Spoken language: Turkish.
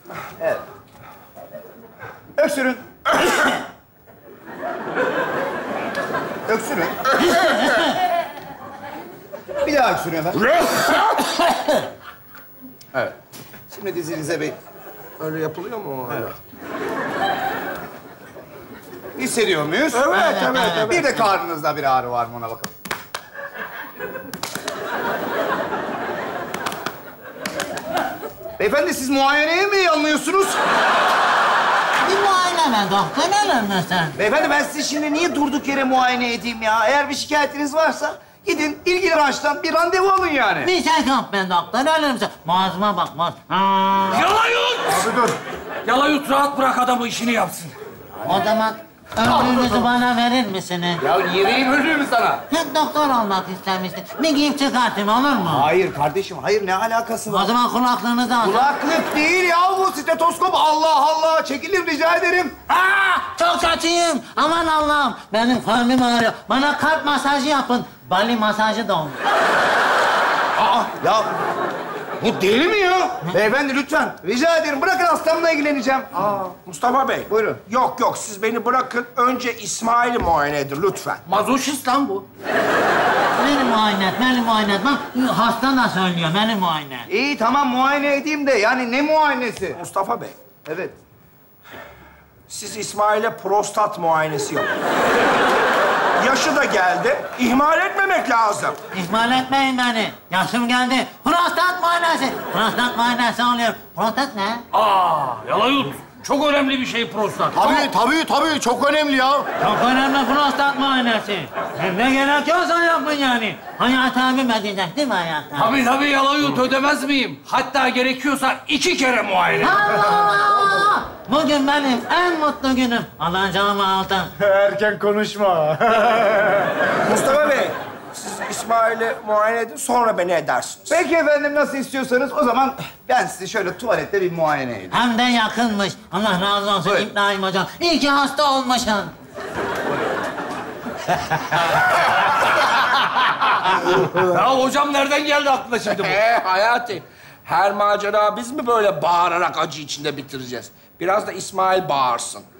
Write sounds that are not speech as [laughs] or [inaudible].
Evet. Öksürün. Öksürün. Bir daha öksürün efendim. Evet. Şimdi dizinize bir Öyle yapılıyor mu? Öyle. Hissediyor muyuz? Evet, evet, evet. Bir de karnınızda bir ağrı var mı ona bakalım. Beyefendi siz muayeneye mi yanılıyorsunuz? Bir muayene mi doktor ölür müsün? Beyefendi ben sizi şimdi niye durduk yere muayene edeyim ya? Eğer bir şikayetiniz varsa gidin ilgili branştan bir randevu alın yani. Bir şey yok ben doktor ölür müsün? Boğazıma bak boğaz. Yalayut. Abi dur. Yalayut rahat bırak adamı işini yapsın. O zaman öldüğünüzü bana verir misiniz? Ya niye vereyim öldüğümü sana? Hep doktor olmak istemiştim. Bir giyip çıkartayım olur mu? Hayır kardeşim, hayır ne alakası O var? zaman kulaklığınızı al. Kulaklık değil ya bu stetoskop. Allah Allah, çekilin rica ederim. Aa, çok kötüyüm. Aman Allah'ım. Benim karnım ağrıyor. Bana kalp masajı yapın. Bali masajı da olur. Aa, ya bu deli mi ya? Beyefendi lütfen, rica ederim bırakın hastamla ilgileneceğim. Aa, Mustafa Bey. Buyurun. Yok yok siz beni bırakın. Önce İsmail'i muayene edin lütfen. Mazoşist lan bu. Beni muayene et, beni muayene et. Bak hasta da söylüyor, beni muayene et. iyi tamam muayene edeyim de yani ne muayenesi? Mustafa Bey. Evet. Siz İsmail'e prostat muayenesi yapın. Yaşı da geldi. İhmal etmemek lazım. İhmal etmeyin beni. Yaşım geldi. Prostat muayenesi. Prostat muayenesi oluyor. Prostat ne? Aa, yalayut. Çok önemli bir şey prostat. Tabii, tabii, tabii. Çok önemli ya. Çok önemli prostat muayenesi. Ne gerekiyorsa yapın yani. Hayat abim ödeyecek değil mi Hayat abi? Tabii tabii yalayut ödemez miyim? Hatta gerekiyorsa iki kere muayene. Allah! Bugün benim en mutlu günüm. Alacağım altın. [laughs] Erken konuşma. [laughs] Mustafa Bey, siz İsmail'i muayene edin, sonra beni edersiniz. Peki efendim nasıl istiyorsanız o zaman ben sizi şöyle tuvalette bir muayene edeyim. Hem de yakınmış. Allah razı olsun Buyurun. İbrahim hocam. İyi ki hasta olmuşsun. [laughs] ya hocam nereden geldi aklına şimdi bu? [laughs] Ee Hayati, her macera biz mi böyle bağırarak acı içinde bitireceğiz? Biraz da İsmail bağırsın.